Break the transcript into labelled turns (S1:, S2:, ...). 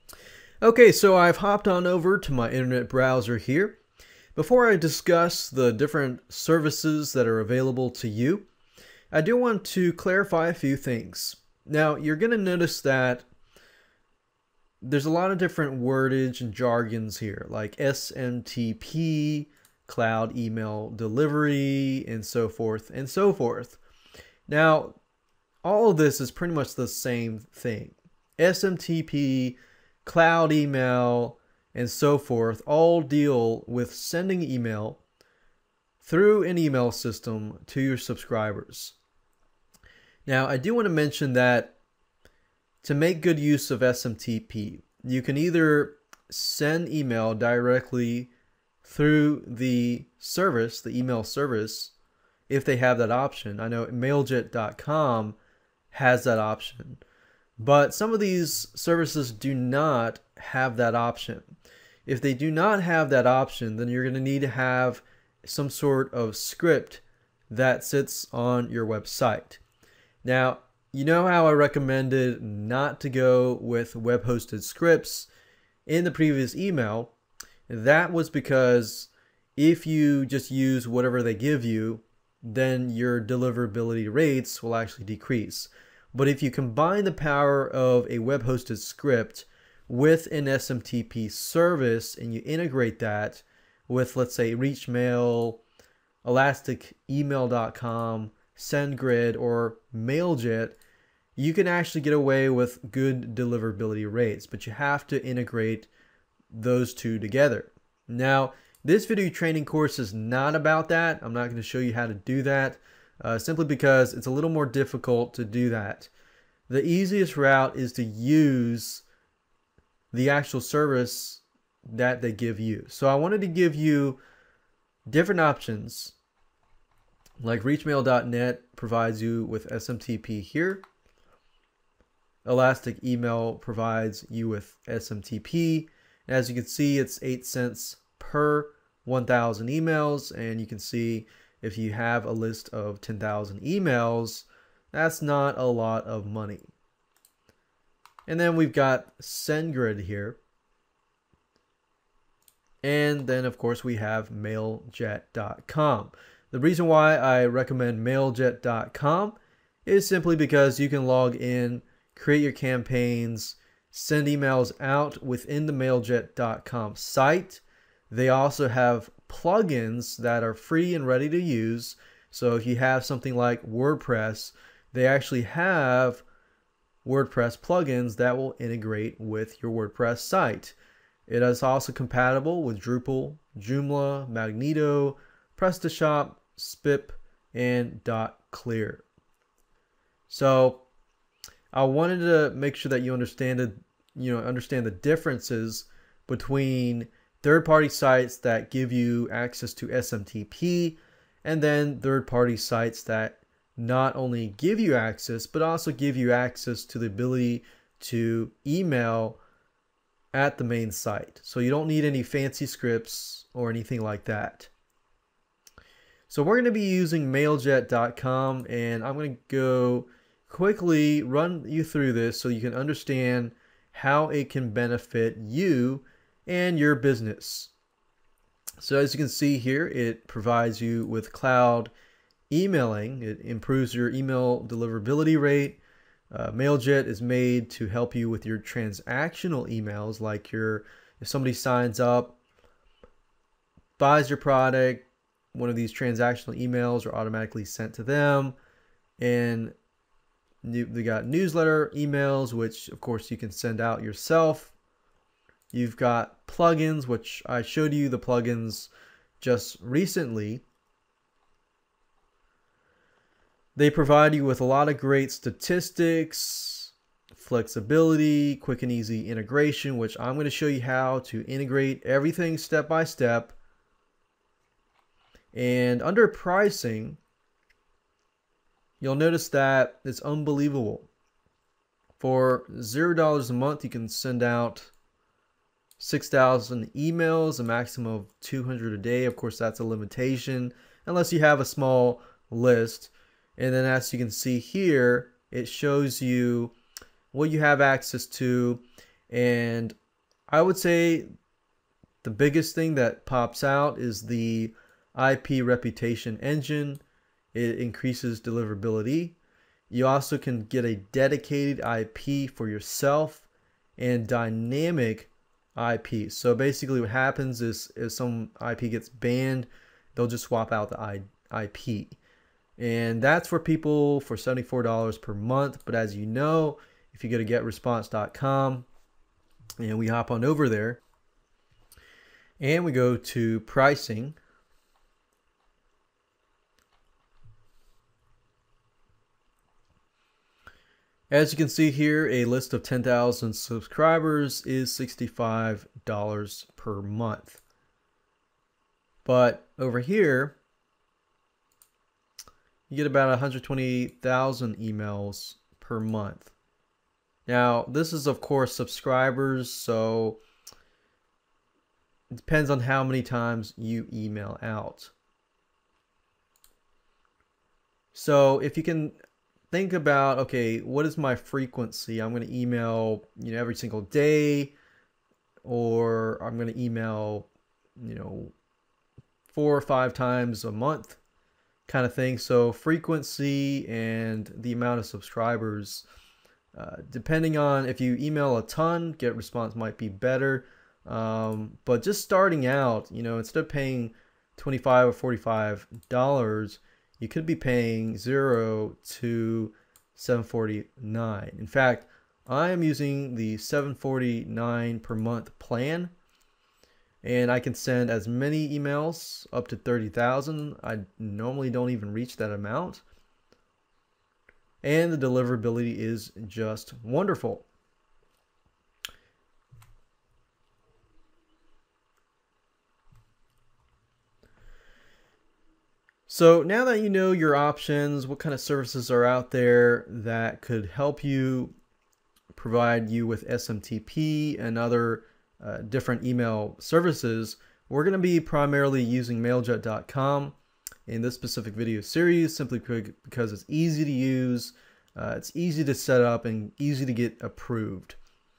S1: Okay, so I've hopped on over to my internet browser here. Before I discuss the different services that are available to you, I do want to clarify a few things. Now, you're going to notice that there's a lot of different wordage and jargons here, like SMTP, cloud email delivery, and so forth and so forth. Now, all of this is pretty much the same thing. SMTP, cloud email, and so forth all deal with sending email through an email system to your subscribers. Now, I do want to mention that to make good use of SMTP, you can either send email directly through the service, the email service, if they have that option. I know mailjet.com has that option, but some of these services do not have that option. If they do not have that option, then you're going to need to have some sort of script that sits on your website. Now, you know how I recommended not to go with web hosted scripts in the previous email? That was because if you just use whatever they give you, then your deliverability rates will actually decrease. But if you combine the power of a web hosted script with an SMTP service and you integrate that with, let's say, ReachMail, ElasticEmail.com, SendGrid, or MailJet, you can actually get away with good deliverability rates, but you have to integrate those two together. Now, this video training course is not about that. I'm not going to show you how to do that uh, simply because it's a little more difficult to do that. The easiest route is to use the actual service that they give you. So I wanted to give you different options like reachmail.net provides you with SMTP here. Elastic Email provides you with SMTP. As you can see, it's 8 cents per 1,000 emails. And you can see if you have a list of 10,000 emails, that's not a lot of money. And then we've got SendGrid here. And then, of course, we have mailjet.com. The reason why I recommend mailjet.com is simply because you can log in, create your campaigns, send emails out within the mailjet.com site. They also have plugins that are free and ready to use. So if you have something like WordPress, they actually have WordPress plugins that will integrate with your WordPress site. It is also compatible with Drupal, Joomla, Magento, PrestaShop, Spip, and dot .clear. So I wanted to make sure that you understand the, you know, understand the differences between third-party sites that give you access to SMTP and then third-party sites that not only give you access, but also give you access to the ability to email at the main site. So you don't need any fancy scripts or anything like that. So we're going to be using mailjet.com and I'm going to go quickly run you through this so you can understand how it can benefit you and your business. So as you can see here, it provides you with cloud emailing. It improves your email deliverability rate. Uh, MailJet is made to help you with your transactional emails, like your if somebody signs up, buys your product, one of these transactional emails are automatically sent to them, and they got newsletter emails, which of course you can send out yourself. You've got plugins, which I showed you the plugins just recently They provide you with a lot of great statistics, flexibility, quick and easy integration, which I'm going to show you how to integrate everything step by step And under pricing, you'll notice that it's unbelievable. For $0 a month, you can send out 6,000 emails, a maximum of 200 a day. Of course, that's a limitation unless you have a small list. And then as you can see here, it shows you what you have access to. And I would say the biggest thing that pops out is the IP reputation engine. It increases deliverability. You also can get a dedicated IP for yourself and dynamic IP. So basically what happens is if some IP gets banned, they'll just swap out the IP. And that's for people for $74 per month. But as you know, if you go to getresponse.com and we hop on over there and we go to pricing, As you can see here, a list of 10,000 subscribers is $65 per month. But over here, you get about 120,000 emails per month. Now, this is of course subscribers, so it depends on how many times you email out. So if you can think about, okay, what is my frequency? I'm going to email, you know, every single day, or I'm going to email, you know, four or five times a month kind of thing. So frequency and the amount of subscribers, uh, depending on if you email a ton, get response might be better. Um, but just starting out, you know, instead of paying 25 or 45 dollars, you could be paying 0 to 749. In fact, I am using the 749 per month plan and I can send as many emails up to 30,000. I normally don't even reach that amount. And the deliverability is just wonderful. So now that you know your options, what kind of services are out there that could help you provide you with SMTP and other uh, different email services, we're going to be primarily using mailjet.com in this specific video series simply because it's easy to use, uh, it's easy to set up, and easy to get approved.